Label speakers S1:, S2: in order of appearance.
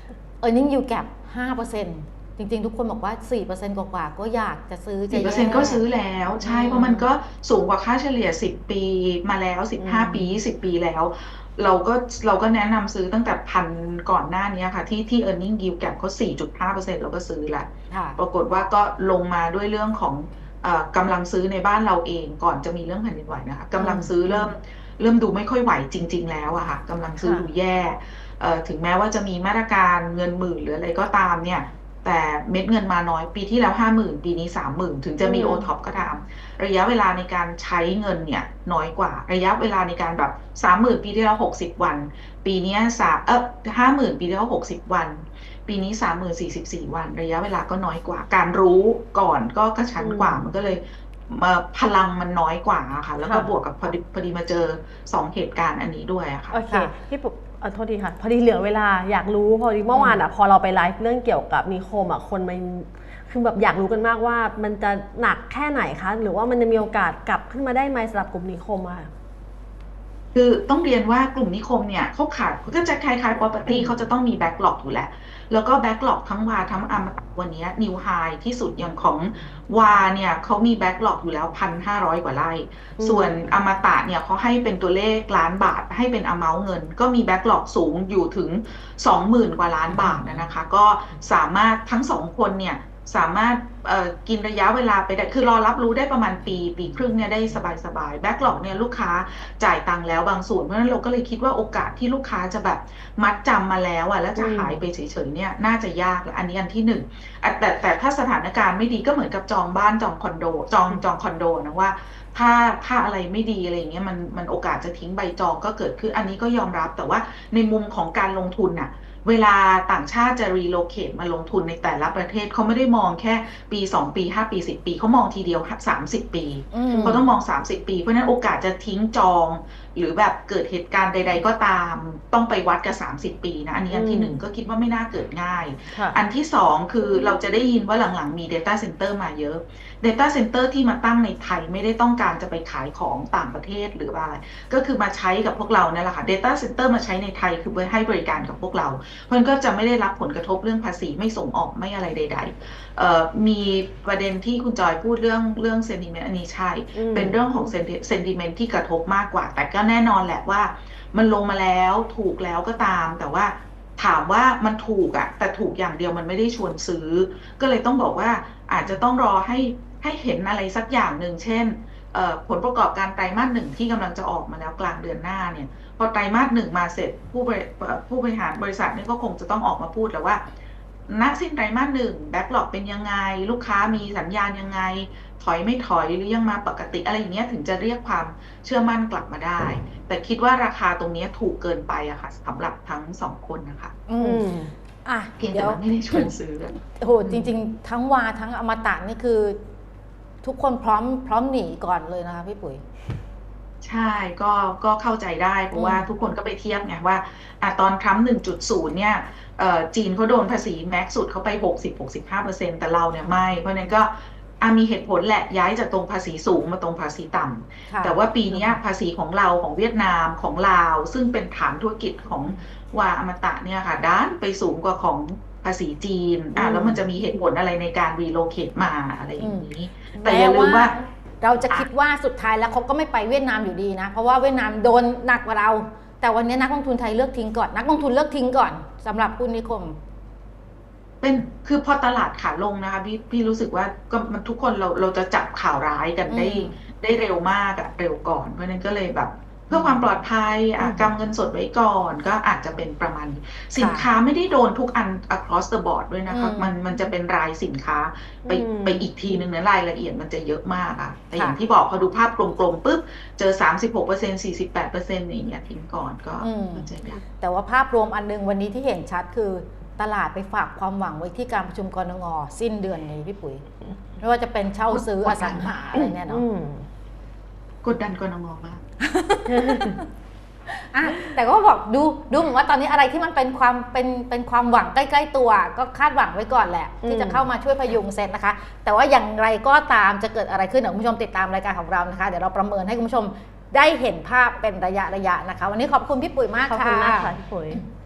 S1: e a r n i n g yield gap 5% จริง ๆ ทุกคนบอกว่า 4%กว่าๆก็อยากจะซื้อจะ
S2: สี่เปอร์เซ็นต์
S1: แย่
S2: ก็ซื้อแล้ว ใช่
S1: อืม
S2: เพราะมันก็สูงกว่าค่าเฉลี่ย 10 ปีมาแล้ว
S3: อืม
S2: 15 ปี 20 ปีแล้ว เราก็เราก็แนะนำซื้อตั้งแต่พันก่อนหน้านี้ค่ะ ที่ที่ e a r n i n g yield gap เขา4.5%เราก็ซื้อละ
S1: ค่ะ
S2: ปรากฏว่าก็ลงมาด้วยเรื่องของเอ่อกำลังซื้อในบ้านเราเองก่อนจะมีเรื่องแผ่นดินไหวนะคะกำลังซื้อเริ่มเริ่มดูไม่ค่อยไหวจริง ๆ แล้วอะค่ะกำลังซื้อ
S3: ค่ะ
S2: ดูแย่เอ่อถึงแม้ว่าจะมีมาตรการเงินหมื่นหรืออะไรก็ตามเนี่ย แต่เม็ดเงินมาน้อยปีที่แล้วห้าหมื่นปีนี้สามหมื่นถึงจะมี
S3: อืม
S2: โอท็อปก็ตาม ระยะเวลาในการใช้เงินเนี่ยน้อยกว่า ระยะเวลาในการแบบสามหมื่นปีที่แล้วหกสิบวัน ปีเนี้ยสามเออห้าหมื่นปีที่แล้วหกสิบวัน ปีนี้สามหมื่นสี่สิบสี่วัน ระยะเวลาก็น้อยกว่า การรู้ก่อนก็กระชั้นกว่า
S3: อืม
S2: มันก็เลยเอ่อพลังมันน้อยกว่าอะค่ะ แล้วก็
S3: ค่ะ
S2: บวกกับพอดีพอดีมาเจอสองเหตุการณ์อันนี้ด้วยอะค่ะ
S3: โอเค
S1: ค่ะ
S3: พี่ปุ๊บเอ่อโทษทีค่ะพอดีเหลือเวลาอยากรู้พอดีเมื่อวานอะพอเราไปไลฟ์เรื่องเกี่ยวกับนิคมอะคนมันคือแบบอยากรู้กันมากว่ามันจะหนักแค่ไหนคะ หรือว่ามันจะมีโอกาสกลับขึ้นมาได้ไหมสำหรับกลุ่มนิคมอะค่ะ
S2: คือต้องเรียนว่ากลุ่มนิคมเนี่ยเขาขายก็จะคล้ายๆ property เขาจะต้องมี backlog อยู่แหละ แล้วก็ backlog ทั้งวาทั้งอมตะวันเนี้ย new high ที่สุดอย่างของวาเนี่ยเขามี backlog อยู่แล้ว1,500กว่าไร่
S3: อืม
S2: ส่วนอมตะเนี่ยเขาให้เป็นตัวเลขล้านบาทให้เป็น amount เงิน ก็มี backlog สูงอยู่ถึง20,000กว่าล้านบาทนะนะคะ ก็สามารถทั้งสองคนเนี่ย สามารถกินระยะเวลาไปได้ คือรอรับรู้ได้ประมาณปี ปีครึ่งเนี่ยได้สบายๆ แบ็กหลอกเนี่ยลูกค้าจ่ายตังค์แล้วบางส่วน เพราะฉะนั้นเราก็เลยคิดว่าโอกาสที่ลูกค้าจะแบบมัดจำมาแล้วอะแล้วจะหายไปเฉยๆเนี่ยน่าจะยาก อันนี้อันที่หนึ่งแต่แต่ถ้าสถานการณ์ไม่ดีก็เหมือนกับจองบ้านจองคอนโด จองจองคอนโดนะว่าถ้าถ้าอะไรไม่ดีอะไรเงี้ยมันมันโอกาสจะทิ้งใบจองก็เกิดขึ้นอันนี้ก็ยอมรับแต่ว่าในมุมของการลงทุนน่ะ เวลาต่างชาติจะรีโลเคทมาลงทุนในแต่ละประเทศเขาไม่ได้มองแค่ปี 2 ปี 5 ปี 10 ปี เขามองทีเดียว 30 ปี
S1: อืม
S2: เขาต้องมอง 30 ปี เพราะฉะนั้นโอกาสจะทิ้งจองหรือแบบเกิดเหตุการณ์ใด ๆ ก็ตามต้องไปวัดกับ 30 ปีนะ อันนี้อันที่หนึ่งก็คิดว่าไม่น่าเกิดง่าย
S3: ค่ะ
S2: อันที่สองคือเราจะได้ยินว่าหลังๆมี Data Center มาเยอะ Data Center ที่มาตั้งในไทยไม่ได้ต้องการจะไปขายของต่างประเทศหรือว่าอะไร ก็คือมาใช้กับพวกเราเนี่ยแหละค่ะ Data Center มาใช้ในไทยคือไว้ให้บริการกับพวกเรามันก็จะไม่ได้รับผลกระทบเรื่องภาษีไม่ส่งออกไม่อะไรใดๆเอ่อมีประเด็นที่คุณจอยพูดเรื่องเรื่องเซนติเมนต์อันนี้ใช่
S3: อืม
S2: เป็นเรื่องของเซนติเมนต์ที่กระทบมากกว่าแต่ก็แน่นอนแหละว่า มันลงมาแล้วถูกแล้วก็ตาม แต่ว่าถามว่ามันถูกอะแต่ถูกอย่างเดียวมันไม่ได้ชวนซื้อ ก็เลยต้องบอกว่าอาจจะต้องรอให้ให้เห็นอะไรสักอย่างหนึ่งเช่นผลประกอบการไตรมาสหนึ่งที่กำลังจะออกมาแล้วกลางเดือนหน้าเนี่ยพอไตรมาสหนึ่งมาเสร็จผู้บริผู้บริหารบริษัทนี่ก็คงจะต้องออกมาพูดแล้วว่า ณสิ้นไตรมาสหนึ่งแบ็กหลอกเป็นยังไง ลูกค้ามีสัญญาณยังไง ถอยไม่ถอยหรือยังมาปกติอะไรอย่างเงี้ยถึงจะเรียกความเชื่อมั่นกลับมาได้ แต่คิดว่าราคาตรงเนี้ยถูกเกินไปอะค่ะสำหรับทั้งสองคนนะคะ
S1: อื
S3: อื
S1: ม
S3: ม
S1: อะ
S2: เพียง
S1: เดี๋
S2: แต่
S1: ยว
S2: ว่าไม่ได้ชวนซื้อกัน
S1: โอ้โหจริง ๆ ทั้งวาทั้งอมตะนี่คือ ทุกคนพร้อมพร้อมหนีก่อนเลยนะคะพี่ปุ๋ย
S2: ใช่ ก็ ก็เข้าใจได้ เพราะว่า
S1: อืม
S2: ทุกคนก็ไปเทียบไงว่าอะตอนทรัมป์1.0 เนี่ยเอ่อจีนเขาโดนภาษีแม็กซ์สุดเขาไป 60-65%แต่เราเนี่ยไม่ เพราะฉะนั้นก็อะมีเหตุผลแหละย้ายจากตรงภาษีสูงมาตรงภาษีต่ำ
S1: ค่ะ
S2: แต่ว่าปีเนี้ยภาษีของเราของเวียดนามของลาว ซึ่งเป็นฐานธุรกิจของวาอมตะเนี่ยค่ะด้านไปสูงกว่าของภาษีจีนอะ
S3: อืม
S2: แล้วมันจะมีเหตุผลอะไรในการรีโลเคทมาอะไรอย่างนี้ แต่
S1: แม้
S2: อย่าลืมว่า
S1: เราจะคิดว่าสุดท้ายแล้วเขาก็ไม่ไปเวียดนามอยู่ดีนะ เพราะว่าเวียดนามโดนหนักกว่าเรา แต่วันนี้นักลงทุนไทยเลือกทิ้งก่อน นักลงทุนเลือกทิ้งก่อนสำหรับหุ้นนิคม
S2: เป็นคือพอตลาดขาลงนะคะพี่พี่รู้สึกว่าก็มันทุกคนเราเราจะจับข่าวร้ายกันได้
S1: อืม
S2: ได้เร็วมากอะเร็วก่อน เพราะฉะนั้นก็เลยแบบเพื่อความปลอดภัยอะ
S1: อืม
S2: กำเงินสดไว้ก่อน ก็อาจจะเป็นประมาณนี้สินค้าไม่ได้โดนทุกอัน across the board ด้วยนะคะ
S1: อืม
S2: มันมันจะเป็นรายสินค้าไป
S3: อืม
S2: ไปอีกทีหนึ่งนะรายละเอียดมันจะเยอะมากอะแต่อย่าง
S1: ค่ะ
S2: ที่บอกพอดูภาพกลมๆปุ๊บ เจอ 36% 48%อย่างเงี้ยทิ้งก่อนก็
S1: อืม
S2: เข้าใจได้
S1: แต่ว่าภาพรวมอันหนึงวันนี้ที่เห็นชัดคือตลาดไปฝากความหวังไว้ที่การประชุมกรงงสิ้นเดือนนี้พี่ปุ๋ยไม่ว่าจะเป็นเช่าซื้ออสังหาอะไรเนี่ยเนาะ
S3: อืม
S2: กดดันกนงมาก
S1: อะแต่ก็บอกดูดูเหมือนว่าตอนนี้อะไรที่มันเป็นความเป็นเป็นความหวังใกล้ๆตัว ก็คาดหวังไว้ก่อนแหละ ที่จะเข้ามาช่วยพยุงเซ็ตนะคะ แต่ว่าอย่างไรก็ตามจะเกิดอะไรขึ้นเดี๋ยวคุณผู้ชมติดตามรายการของเรานะคะ เดี๋ยวเราประเมินให้คุณผู้ชมได้เห็นภาพเป็นระยะระยะนะคะ วันนี้ขอบคุณพี่ปุ๋ยมาก
S3: ขอบ
S1: ค่ะ
S3: คุณมากค่ะพี่ปุ๋ย